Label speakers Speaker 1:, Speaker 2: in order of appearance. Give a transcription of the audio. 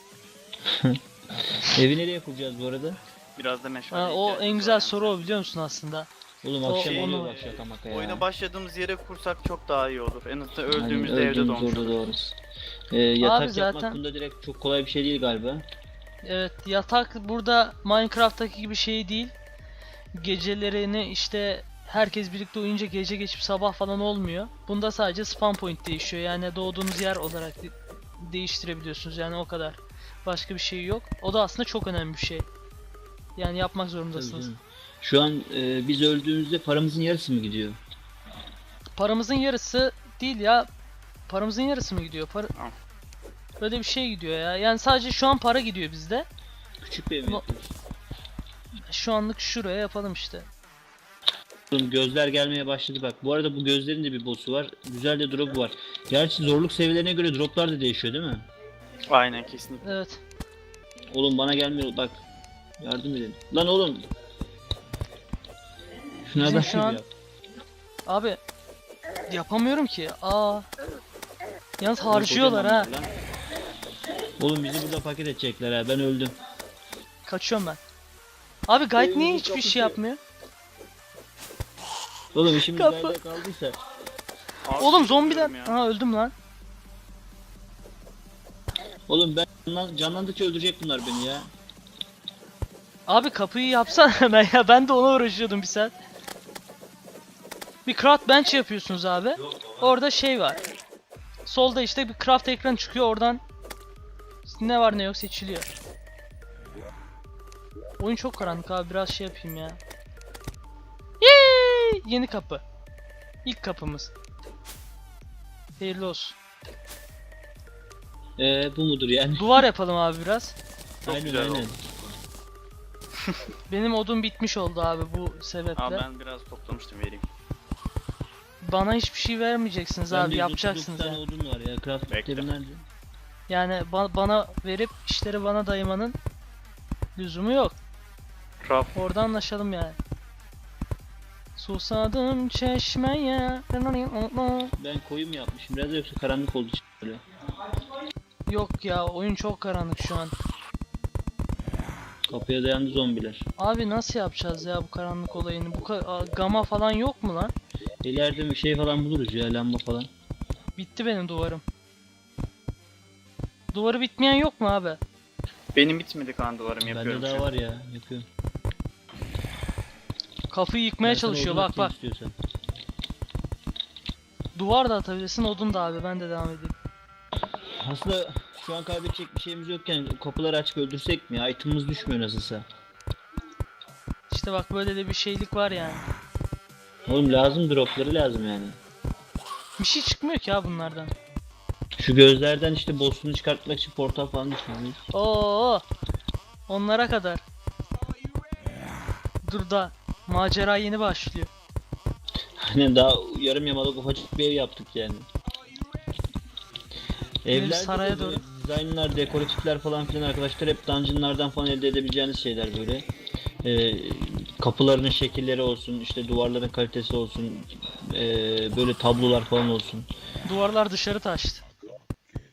Speaker 1: Evi nereye kuracağız bu arada?
Speaker 2: biraz da meşale.
Speaker 3: Ha, o
Speaker 2: ihtiyacımız
Speaker 3: en
Speaker 2: var
Speaker 3: güzel
Speaker 2: yani.
Speaker 3: soru o biliyor musun aslında?
Speaker 1: Oğlum
Speaker 3: O-
Speaker 1: akşam
Speaker 2: onu-
Speaker 1: oluyor bak şaka maka ya.
Speaker 2: Oyuna başladığımız yere kursak çok daha iyi olur. En azından
Speaker 1: Aynen,
Speaker 2: öldüğümüzde evde
Speaker 1: öldüğümüz
Speaker 2: doğmuş
Speaker 1: orada doğarız. Ee, yatak
Speaker 3: zaten-
Speaker 1: yapmak bunda direkt çok kolay bir şey değil galiba.
Speaker 3: Evet yatak burada Minecraft'taki gibi şey değil. Gecelerini işte herkes birlikte uyuyunca gece geçip sabah falan olmuyor. Bunda sadece spawn point değişiyor. Yani doğduğunuz yer olarak de- değiştirebiliyorsunuz yani o kadar. Başka bir şey yok. O da aslında çok önemli bir şey. Yani yapmak zorundasınız.
Speaker 1: Şu an e, biz öldüğümüzde paramızın yarısı mı gidiyor?
Speaker 3: Paramızın yarısı değil ya. Paramızın yarısı mı gidiyor? Para... Böyle bir şey gidiyor ya. Yani sadece şu an para gidiyor bizde.
Speaker 1: Küçük bir ev mi
Speaker 3: No-
Speaker 1: yapıyoruz?
Speaker 3: Şu anlık şuraya yapalım işte.
Speaker 1: Oğlum gözler gelmeye başladı bak. Bu arada bu gözlerin de bir boss'u var. Güzel de drop'u var. Gerçi zorluk seviyelerine göre drop'lar da değişiyor değil mi?
Speaker 2: Aynen kesinlikle.
Speaker 3: Evet.
Speaker 1: Oğlum bana gelmiyor bak. Yardım edin. Lan oğlum. Şuna
Speaker 3: Bizim
Speaker 1: da
Speaker 3: şu an-
Speaker 1: yap.
Speaker 3: Abi yapamıyorum ki. Aa. Yalnız harcıyorlar ha.
Speaker 1: Kocamanlar lan. Oğlum bizi burada paket edecekler ha. Ben öldüm.
Speaker 3: Kaçıyorum ben. Abi Guide niye hiçbir şey yapmıyor?
Speaker 1: Oğlum işimiz
Speaker 3: Kapı.
Speaker 1: nerede kaldıysa.
Speaker 2: Abi,
Speaker 3: Oğlum zombiler.
Speaker 2: ya.
Speaker 3: Ha öldüm lan.
Speaker 1: Oğlum ben canlan- canlandıkça öldürecek bunlar beni ya.
Speaker 3: Abi kapıyı yapsana hemen ya. Ben de ona uğraşıyordum bir saat. Bir craft bench yapıyorsunuz abi. Orada şey var. Solda işte bir craft ekranı çıkıyor oradan ne var ne yok seçiliyor. Oyun çok karanlık abi biraz şey yapayım ya. Yay! Yeni kapı. İlk kapımız. Hayırlı olsun.
Speaker 1: Ee, bu mudur yani?
Speaker 3: Duvar yapalım abi biraz.
Speaker 2: Çok
Speaker 1: aynen
Speaker 2: güzel
Speaker 1: aynen.
Speaker 2: oldu.
Speaker 3: Benim odun bitmiş oldu abi bu sebeple.
Speaker 2: Aa, ben biraz toplamıştım vereyim.
Speaker 3: bana hiçbir şey vermeyeceksiniz
Speaker 1: Bende
Speaker 3: abi
Speaker 1: 139
Speaker 3: yapacaksınız
Speaker 1: tane
Speaker 3: yani.
Speaker 1: odun var ya. Craft
Speaker 2: Bekle.
Speaker 1: nerede?
Speaker 3: Yani ba- bana verip işleri bana dayamanın lüzumu yok.
Speaker 2: Craft.
Speaker 3: Orada anlaşalım yani. Susadım çeşmeye.
Speaker 1: Ben koyum yapmışım. Biraz da yoksa karanlık oldu böyle.
Speaker 3: Yok ya oyun çok karanlık şu an.
Speaker 1: Kapıya dayandı zombiler.
Speaker 3: Abi nasıl yapacağız ya bu karanlık olayını? Bu ka- gama falan yok mu lan?
Speaker 1: İleride bir şey falan buluruz ya lamba falan.
Speaker 3: Bitti benim duvarım. Duvarı bitmeyen yok mu abi?
Speaker 2: Benim bitmedi kan duvarım yapıyorum.
Speaker 1: Bende
Speaker 2: şu
Speaker 1: daha
Speaker 2: an.
Speaker 1: var ya yapıyorum.
Speaker 3: Kafayı yıkmaya
Speaker 1: Ben sana
Speaker 3: çalışıyor
Speaker 1: odun
Speaker 3: bak
Speaker 1: atayım
Speaker 3: bak.
Speaker 1: istiyorsan.
Speaker 3: Duvar da atabilirsin odun da abi ben de devam edeyim.
Speaker 1: Aslında şu an kaybedecek bir şeyimiz yokken kapıları açık öldürsek mi ya? Item'ımız düşmüyor nasılsa.
Speaker 3: İşte bak böyle de bir şeylik var yani.
Speaker 1: Oğlum lazım dropları lazım yani.
Speaker 3: Bir şey çıkmıyor ki ya bunlardan.
Speaker 1: Şu gözlerden işte boss'unu çıkartmak için portal falan düşünüyoruz.
Speaker 3: Oo. Onlara kadar. Dur da macera yeni başlıyor.
Speaker 1: Hani daha yarım yamalak ufacık bir ev yaptık yani. Evlerde
Speaker 3: saraya
Speaker 1: de
Speaker 3: doğru.
Speaker 1: dizaynlar, dekoratifler falan filan arkadaşlar hep dungeonlardan falan elde edebileceğiniz şeyler böyle. Ee, kapılarının şekilleri olsun, işte duvarların kalitesi olsun, ee, böyle tablolar falan olsun.
Speaker 3: Duvarlar dışarı taştı.